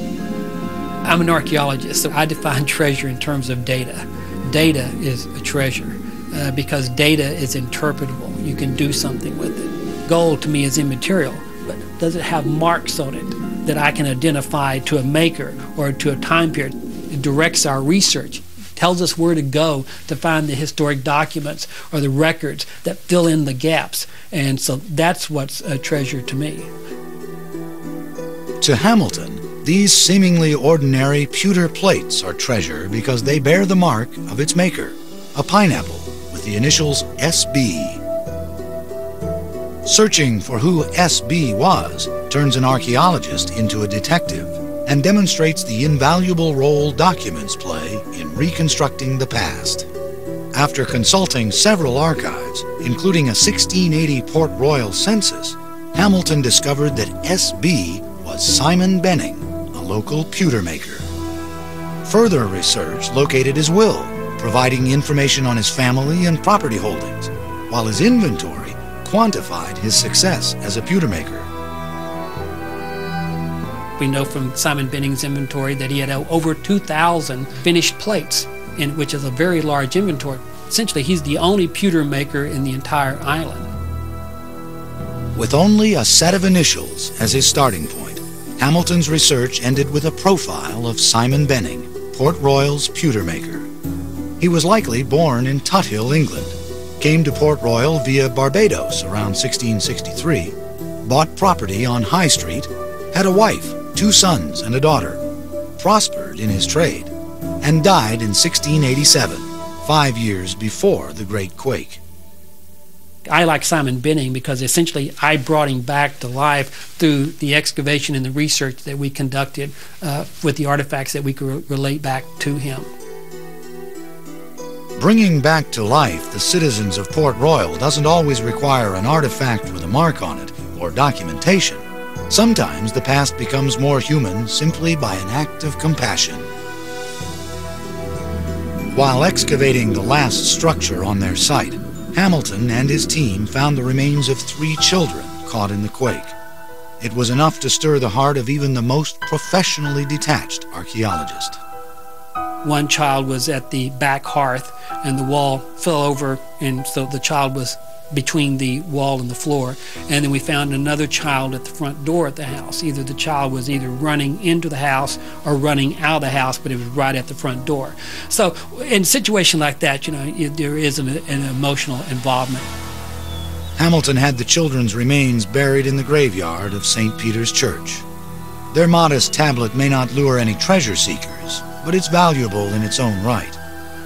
I'm an archaeologist, so I define treasure in terms of data. Data is a treasure uh, because data is interpretable. You can do something with it. Gold to me is immaterial, but does it have marks on it that I can identify to a maker or to a time period? It directs our research, tells us where to go to find the historic documents or the records that fill in the gaps. And so that's what's a treasure to me. To Hamilton, these seemingly ordinary pewter plates are treasure because they bear the mark of its maker, a pineapple with the initials SB. Searching for who SB was turns an archaeologist into a detective and demonstrates the invaluable role documents play in reconstructing the past. After consulting several archives, including a 1680 Port Royal census, Hamilton discovered that SB was Simon Benning, a local pewter maker. Further research located his will, providing information on his family and property holdings, while his inventory quantified his success as a pewter maker. We know from Simon Benning's inventory that he had over 2,000 finished plates, in, which is a very large inventory. Essentially, he's the only pewter maker in the entire island. With only a set of initials as his starting point, Hamilton's research ended with a profile of Simon Benning, Port Royal's pewter maker. He was likely born in Tuthill, England, came to Port Royal via Barbados around 1663, bought property on High Street, had a wife, two sons, and a daughter, prospered in his trade, and died in 1687, five years before the Great Quake. I like Simon Benning because essentially I brought him back to life through the excavation and the research that we conducted uh, with the artifacts that we could re relate back to him. Bringing back to life the citizens of Port Royal doesn't always require an artifact with a mark on it or documentation. Sometimes the past becomes more human simply by an act of compassion. While excavating the last structure on their site, Hamilton and his team found the remains of three children caught in the quake. It was enough to stir the heart of even the most professionally detached archaeologist. One child was at the back hearth and the wall fell over, and so the child was between the wall and the floor. And then we found another child at the front door at the house. Either the child was either running into the house or running out of the house, but it was right at the front door. So in a situation like that, you know, there is an, an emotional involvement. Hamilton had the children's remains buried in the graveyard of St. Peter's Church. Their modest tablet may not lure any treasure seekers, but it's valuable in its own right.